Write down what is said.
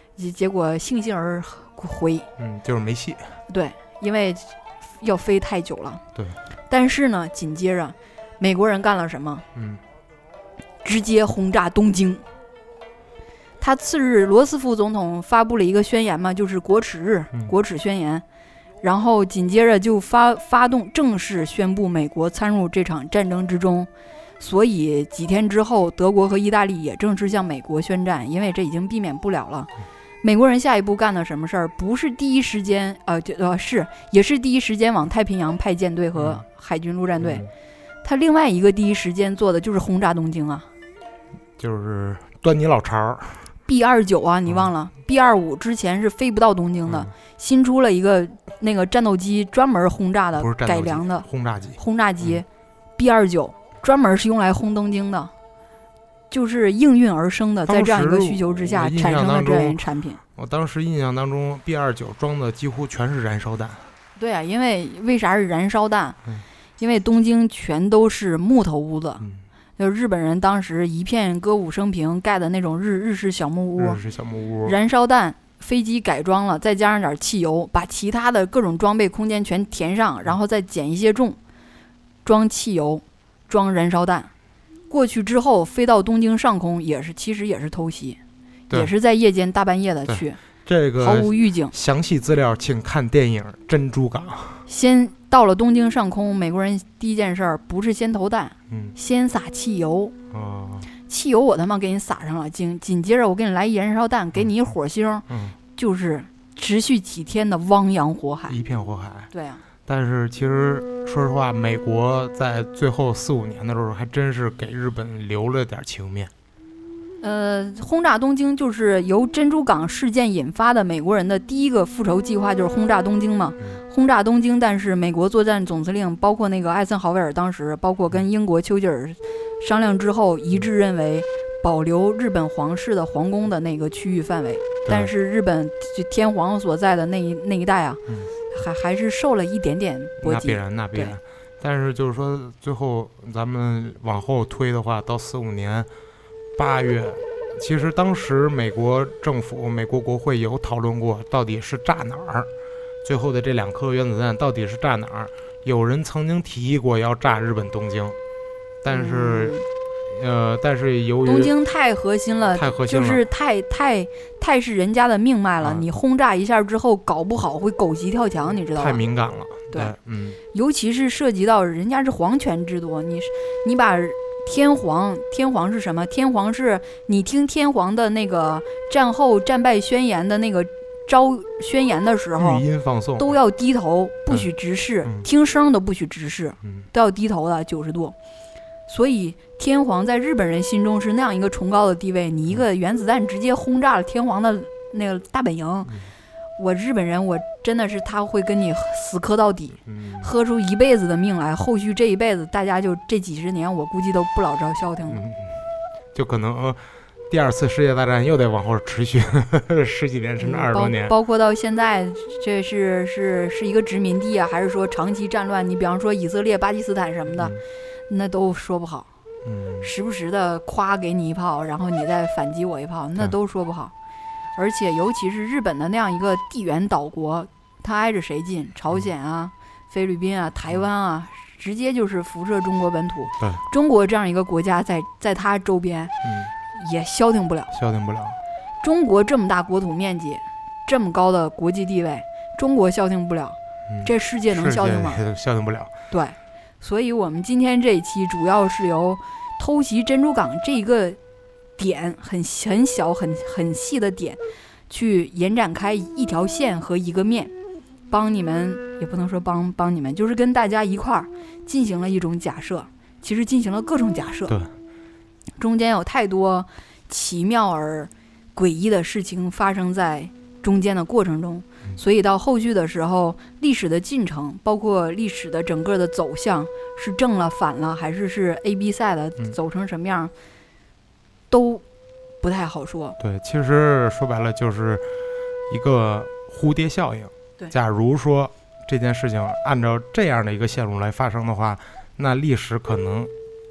结结果悻悻而回，嗯，就是没戏。对，因为要飞太久了。对。但是呢，紧接着美国人干了什么？嗯直接轰炸东京。他次日，罗斯福总统发布了一个宣言嘛，就是国耻日嗯《国耻宣言》，然后紧接着就发发动正式宣布美国参入这场战争之中。所以几天之后，德国和意大利也正式向美国宣战，因为这已经避免不了了。嗯美国人下一步干了什么事儿？不是第一时间，呃，就呃是也是第一时间往太平洋派舰队和嗯海军陆战队。，他另外一个第一时间做的就是轰炸东京啊。就是端你老巢儿。 B 二九啊，你嗯忘了、B 二五之前是飞不到东京的，嗯新出了一个那个战斗机专门轰炸的不是战斗改机良的嗯轰炸机。轰炸机、B 二九，专门是用来轰东京的，就是应运而生的，当在这样一个时需求之我下印产象生的当这样中一产品。我当时印象当中，B 二九装的几乎全是燃烧弹。对啊，因为为啥是燃烧弹？嗯因为东京全都是木头屋子，嗯，就是日本人当时一片歌舞升平盖的那种日日式小木屋，这是小木屋。燃烧弹、飞机改装了，再加上点汽油，把其他的各种装备空间全填上，然后再减一些重，装汽油，装燃烧弹。过去之后飞到东京上空，也是其实也是偷袭，对也是在夜间大半夜的对去。这毫个无预警。详细资料请看电影《珍珠港》。先到了东京上空，美国人第一件事儿不是先投弹，嗯先撒汽油。啊汽油我他妈给你撒上了，紧紧接着我给你来一燃烧弹，给你一火星，嗯，就是持续几天的汪洋火海。一片火海。对啊，但是其实说实话，美国在最后四五年的时候，还真是给日本留了点情面。呃，轰炸东京就是由珍珠港事件引发的美国人的第一个复仇计划，就是轰炸东京嘛。嗯轰炸东京，但是美国作战总司令，包括那个艾森豪威尔，当时包括跟英国丘吉尔商量之后，一致认为保留日本皇室的皇宫的那个区域范围。但是日本就天皇所在的那一那一带啊，嗯还还是受了一点点波那必及。然，那必对然。但是就是说，最后咱们往后推的话，到四五年八月，其实当时美国政府、美国国会有讨论过，到底是炸哪儿？最后的这两颗原子弹到底是炸哪儿？有人曾经提议过要炸日本东京，但是、呃，但是嗯、由东于京太核心了，太核心就了，是太太太是人家的命脉了。啊你轰炸一下之后，搞不好会狗急跳墙，你知道太吧？敏感了。对，嗯，尤其是涉及到人家是皇权制度，你是你把天皇，天皇是什么？天皇是你听天皇的那个战后战败宣言的那个招宣言的时候语，音放送都要低头，不嗯许直视，嗯听声都不许直视，嗯都要低头的九十度。所以天皇在日本人心中是那样一个崇高的地位，你一个原子弹直接轰炸了天皇的那个大本营，嗯我日本人我真的是他会跟你死磕到底。嗯喝出一辈子的命来，后续这一辈子，大家就这几十年，我估计都不老着消停了。嗯，就可能、呃第二次世界大战又得往后持续 十几年甚嗯至二十多年。嗯包包括到现在，这是是是一个殖民地啊，还是说长期战乱？你比方说以色列、巴基斯坦什么的，那都说不好，嗯，时不时的夸给你一炮，然后你再反击我一炮，那对都说不好。而且尤其是日本的那样一个地缘岛国，它挨着谁近？朝鲜啊、菲律宾啊、台湾啊，直接就是辐射中国本土。对中国这样一个国家在在它周边。嗯，也消停不了。消停不了。中国这么大国土面积，这么高的国际地位，中国消停不了，嗯、这世界能是消停也吗？也消停不了。对，所以我们今天这一期主要是由偷袭珍珠港这一个点很很小很很细的点，去延展开一条线和一个面，帮你们也不能说帮帮你们，就是跟大家一块儿进行了一种假设，其实进行了各种假设，对，中间有太多奇妙而诡异的事情发生在中间的过程中，嗯所以到后续的时候，历史的进程，包括历史的整个的走向，是正了、反了，还是是 A、B 赛了，嗯走成什么样，都不太好说。对，其实说白了就是一个蝴蝶效应。对假如说这件事情按照这样的一个线路来发生的话，那历史可能